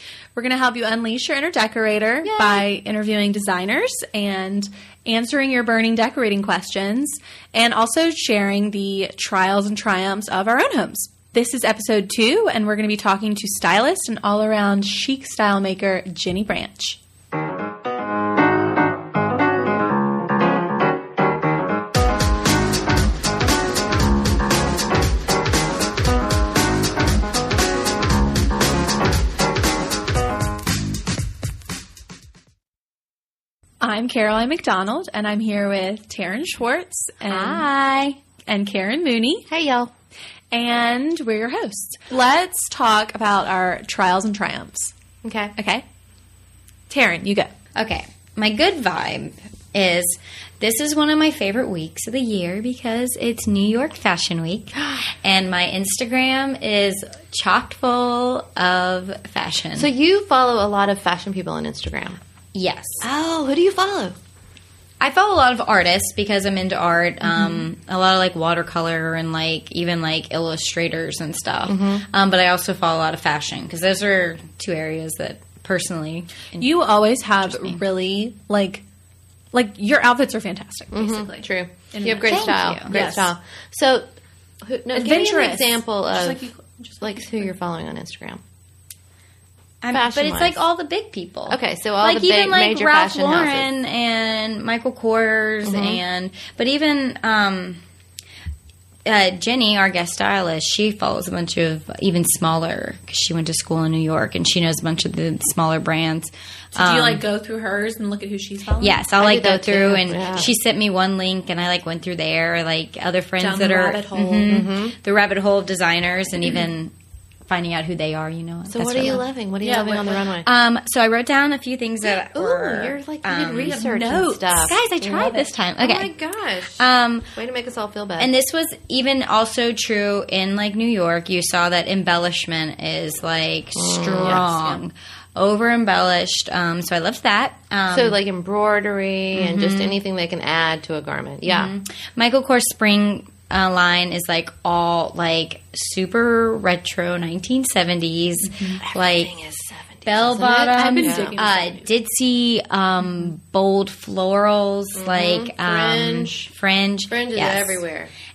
We're going to help you unleash your inner decorator by interviewing designers and answering your burning decorating questions, and also sharing the trials and triumphs of our own homes. This is episode two, and we're going to be talking to stylist and all around chic style maker Jenny Branch. I'm Caroline McDonald, and I'm here with Taryn Schwartz and, Hi. and Karen Mooney. Hey, y'all. and we're your hosts. Let's talk about our trials and triumphs. Okay. Okay, Taryn, you go. Okay. My good vibe is this is one of my favorite weeks of the year because it's New York Fashion Week, and my Instagram is chock full of fashion. So you follow a lot of fashion people on Instagram. yes. Oh, who do you follow? I follow a lot of artists because I'm into Mm-hmm. art. Um, A lot of like watercolor and like even like illustrators and stuff. Mm-hmm. Um, but I also follow a lot of fashion because those are two areas that personally. You always have really like, like your outfits are fantastic. Basically, Mm-hmm. True. In you have great Thank style. you. Great Yes. style. So, who, no, give me an Adventurous. example Just of like like, you- just who you're following on Instagram. I'm, but it's Fashion-wise. like all the big people. Okay, so all like the even big like major Ralph fashion Lauren houses. Mm-hmm. and Michael Kors and but even um, uh, Jenny, our guest stylist, she follows a bunch of even smaller because she went to school in New York and she knows a bunch of the smaller brands. Um, do um, you like go through hers and look at who she's following? Yes, I'll I like do go that through too, and yeah. she sent me one link and I like went through there like other friends Down that the are rabbit hole. Mm-hmm. Mhm. the rabbit hole of designers and even finding out who they are, you know. So That's what are I you love. loving? What are you Yeah, loving what- on the what- runway? Um, so I wrote down a few things that were Ooh, you're like you uh, um, did research and notes. stuff. Guys, I tried love this it. time. Oh Okay. my gosh! um, Way to make us all feel bad. and this was even also true in like New York. You saw that embellishment is like strong, over embellished. Um, so I loved that. Um, so like embroidery and just anything they can add to a garment. Yeah. Michael Kors spring uh, line is like all like super retro 1970s, like bell I've bottoms, been digging uh, ditzy, um, bold florals, like um, Fringe. fringe, Fringe is yes. everywhere.